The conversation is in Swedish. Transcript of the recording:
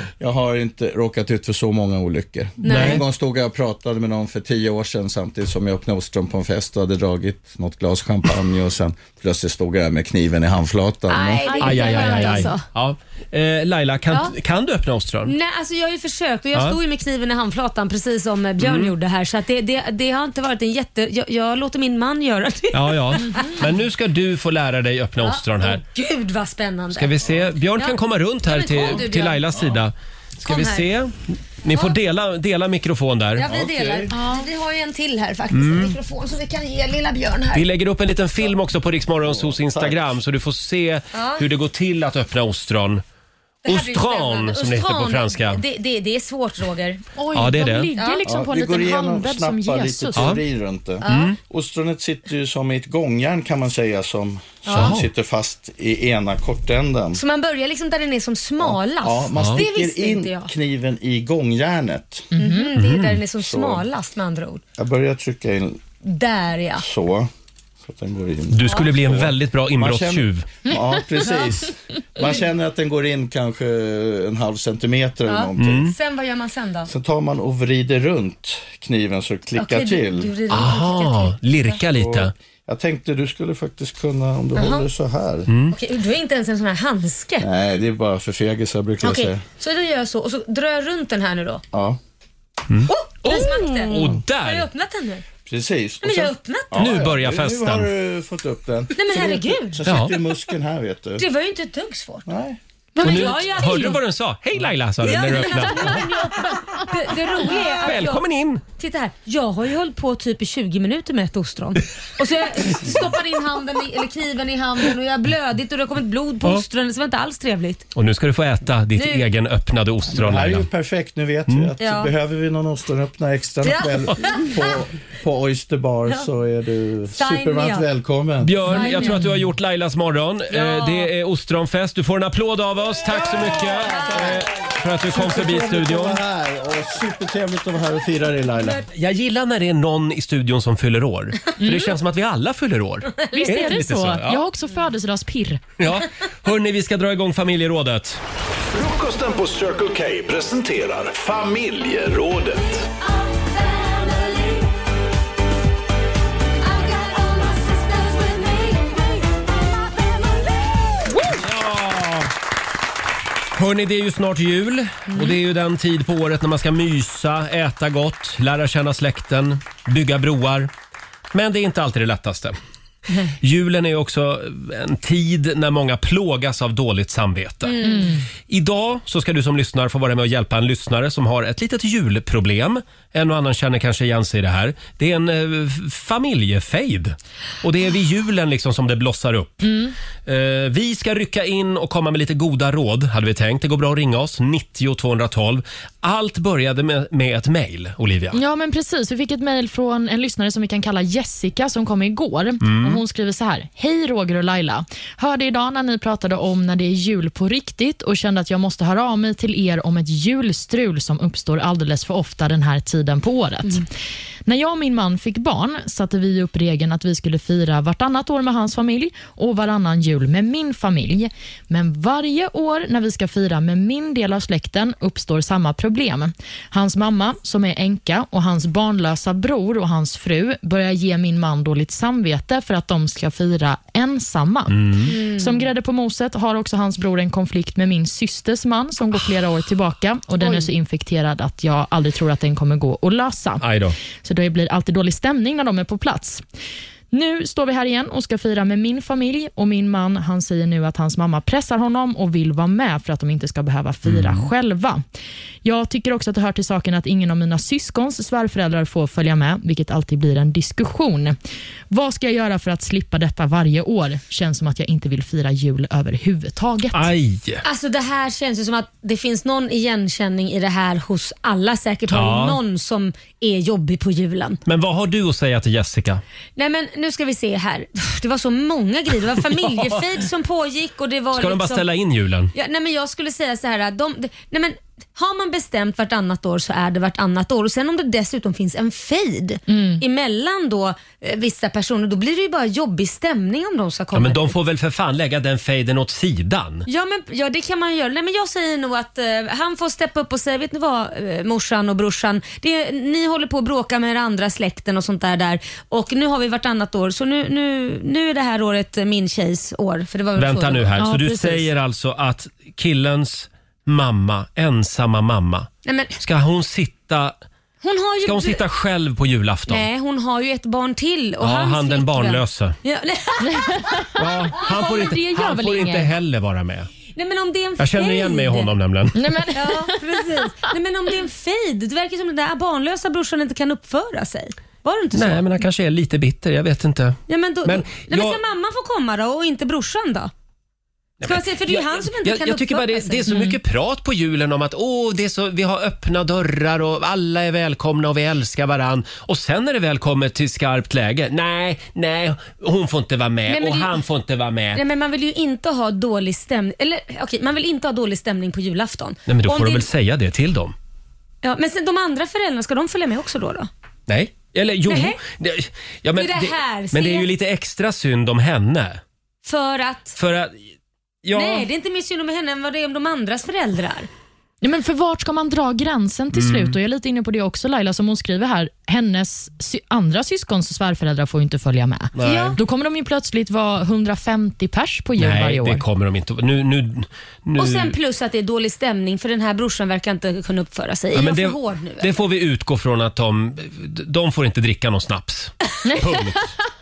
Jag har inte råkat ut för så många olyckor. Nej. En gång stod jag och pratade med någon för tio år sedan samtidigt som jag öppnade ostron på en fest och hade dragit något glas champagne och sen plötsligt stod jag där med kniven i handflatan. Nej, det är inte skönt alltså. Ja. Eh, Laila, kan, Ja. kan du öppna ostron? Nej, alltså jag har ju försökt och jag Ja. stod ju med kniven i handflatan precis som eh, Björn Mm. gjorde här. Så att det, det, det har inte varit en jätte... Jag, jag låter min man göra det. Ja, ja. Mhm. Men nu ska du få lära dig öppna ostron här. Gud vad spännande. Ska vi se? Björn Ja. kan komma runt här Ja, men kom du, till, Björn. till Lailas sida. Ska Kom vi här. se? Ni får dela, dela mikrofon där. Ja, vi delar. Vi har ju en till här faktiskt, Mm. en mikrofon som vi kan ge lilla Björn här. Vi lägger upp en liten film också på Riksmorgonsos Instagram så du får se Ja. hur det går till att öppna ostron. Det här blir spännande. Ostran som det heter på Ostran, franska. Det, det, det är svårt Roger. Oj, Ja, det är de det. ligger liksom på en vi liten går igenom och handbädd som snappar Jesus. lite teorin runt det. Ja. Mm. Ostronet sitter ju som i ett gångjärn kan man säga som, som Ja. sitter fast i ena kortänden. Så man börjar liksom där den är som smalast. Ja, man Det sticker visste in inte jag. kniven i gångjärnet. Mhm, Det är där den är som Så. smalast med andra ord. Jag börjar trycka in Där ja. så. Så att den går in. Du skulle bli en väldigt bra Man inbrottstjuv. Mm. känner- Ja, precis. Man känner att den går in kanske en halv centimeter eller Ja. Mm. någonting. Sen vad gör man sen då? Sen tar man och vrider runt kniven så det klickar Okej, du- till. du vrider runt och Aha, klickar till. lirka lite. Och jag tänkte du skulle faktiskt kunna, om du Jaha. Mm. håller så här. Okej, du har inte ens en sån här handske. Nej, det är bara för fegisar brukar jag Okej, säga. så då gör jag så och så drar jag runt den här nu då. Ja, Oh, där smack den. Och där. Har jag öppnat den nu? precis. Men Och jag har sen- öppnat Ja, Nu ja, börjar Nu har festen. du fått upp den. Nej, men Så vet du- herregud. Så Ja. sitter ju muskeln här vet du. Det var ju inte ett dugg svårt. Nej. Men Och nu, jag gör hörde in. du vad den sa? Hej Laila, sa du när du öppnade. Det, det roliga är att Välkommen jag, in. Titta här, jag har ju hållit på typ i 20 minuter med ett ostron. Och så jag stoppar in handen i, eller kniven i handen och jag har blödigt och det har kommit blod på Ja. ostronen. Så det var inte alls trevligt. Och nu ska du få äta ditt Nu- egen öppnade ostron Det här är Laila. ju perfekt, nu vet vi att Mm. Ja. behöver vi någon ostronöppnare extra Ja. ikväll på, på Oyster Bar så är du Sign me supervarmt up. välkommen. Björn, jag tror att du har gjort Lailas morgon. Eh, Det är ostronfest. Du får en applåd av oss. Tack så mycket eh, för att du kom förbi Supertrevligt att studion. vara här och Supertrevligt att vara här och fira dig Laila. Jag gillar när det är någon i studion som fyller år. För Mm. det känns som att vi alla fyller år. Visst är det lite så? Ja. Jag har också födelsedagspirr. Ja. Hörni, vi ska dra igång familjerådet. Frukosten på Circle K presenterar familjerådet. Hörni, det är ju snart jul och det är ju den tid på året när man ska mysa, äta gott, lära känna släkten, bygga broar. Men det är inte alltid det lättaste. Julen är ju också en tid när många plågas av dåligt samvete. Idag så ska du som lyssnar få vara med och hjälpa en lyssnare som har ett litet julproblem. En och annan känner kanske igen sig i det här. Det är en eh, f- familjefejd. Och det är vid julen liksom som det blossar upp. Eh, vi ska rycka in och komma med lite goda råd, hade vi tänkt. Det går bra att ringa oss, 90 212. Allt började med, med ett mejl, Olivia. Ja, men precis. Vi fick ett mejl från en lyssnare som vi kan kalla Jessica som kom igår. Och hon skriver så här. Hej Roger och Laila. Hörde idag när ni pratade om när det är jul på riktigt och kände att jag måste höra av mig till er om ett julstrul som uppstår alldeles för ofta den här tiden på året. När jag och min man fick barn satte vi upp regeln att vi skulle fira vartannat år med hans familj och varannan jul med min familj. Men varje år när vi ska fira med min del av släkten uppstår samma problem. Hans mamma, som är änka, och hans barnlösa bror och hans fru börjar ge min man dåligt samvete för att de ska fira ensamma. Som grädde på moset har också hans bror en konflikt med min systers man som går flera år tillbaka och den är så infekterad att jag aldrig tror att den kommer gå att lösa. Aj då. Så det blir alltid dålig stämning när de är på plats. Nu står vi här igen och ska fira med min familj och min man han säger nu att hans mamma pressar honom och vill vara med för att de inte ska behöva fira själva. Jag tycker också att det hör till saken att ingen av mina syskons svärföräldrar får följa med, vilket alltid blir en diskussion. Vad ska jag göra för att slippa detta varje år? Känns som att jag inte vill fira jul överhuvudtaget. Aj! Alltså det här känns ju som att det finns någon igenkänning i det här hos alla. Säkert Ja. har vi någon som är jobbig på julen. Men vad har du att säga till Jessica? Nej men nu ska vi se här. Det var så många grejer. Det var familjefejd som pågick och det var Ska de bara liksom- ställa in julen? Ja, nej men jag skulle säga så här. att De, de, nej men, har man bestämt vartannat år så är det vartannat år. Och Sen om det dessutom finns en fejd emellan då, eh, vissa personer, då blir det ju bara jobbig stämning om de ska komma. Ja, men de får väl för fan lägga den fejden åt sidan. Ja, men, ja, det kan man ju göra. Nej, men jag säger nog att eh, han får steppa upp och säga, vet ni vad eh, morsan och brorsan, det, ni håller på att bråka med er andra släkten och sånt där. där och nu har vi vartannat år, så nu, nu, nu är det här året eh, min tjejs år. För det var väl så Vänta det nu var. här. Ja, Så du precis. säger alltså att killens mamma, ensamma mamma, Nej, men, ska hon sitta, hon har ju ska hon bu- sitta själv på julafton? Nej, hon har ju ett barn till. Och Ja, hans han den flickvän- barnlöse. Ja, nej, Ja, han får, men inte, det gör han väl får inte inget. heller vara med. nej, men om det är en Jag känner igen mig i honom nämligen. Nej, men, Ja, precis. Nej, men om det är en fejd, det verkar som den där barnlösa brorsan inte kan uppföra sig. Var det inte så? Nej, men han kanske är lite bitter. Jag vet inte. Ja, men då, Men då, nej, men jag- ska mamman få komma då och inte brorsan då? Ska man säga, för det är ju han som inte jag, kan jag tycker bara uppföra det, sig. Mm. det är så mycket prat på julen om att åh, det är så, vi har öppna dörrar och alla är välkomna och vi älskar varann. Och sen när det väl kommer till skarpt läge, nej, nej, hon får inte vara med Nej, men och det- han får inte vara med. Nej, men man vill ju inte ha dålig stämning. Eller okej, man vill inte ha dålig stämning på julafton. Nej, men då Om får de det- väl säga det till dem. ja, men sen, de andra föräldrarna, ska de följa med också då? då? Nej. Eller jo. Nähä. Det, ja, men, Det är det här, men det se. är ju lite extra synd om henne. För att... För att... Ja. Nej, det är inte mer synd om henne än vad det är om de andras föräldrar. Ja, men för vart ska man dra gränsen till Mm. slut? Och jag är lite inne på det också Laila, som hon skriver här. Hennes sy- andra syskons svärföräldrar får ju inte följa med. Nej. Ja. Då kommer de ju plötsligt vara 150 pers på jul Nej, varje år. det kommer de inte. Nu, nu, nu. Och sen plus att det är dålig stämning för den här brorsan verkar inte kunna uppföra sig. Ja, är men jag det, för hård nu? det får vi utgå från att de, de får inte dricka någon snaps. Punkt.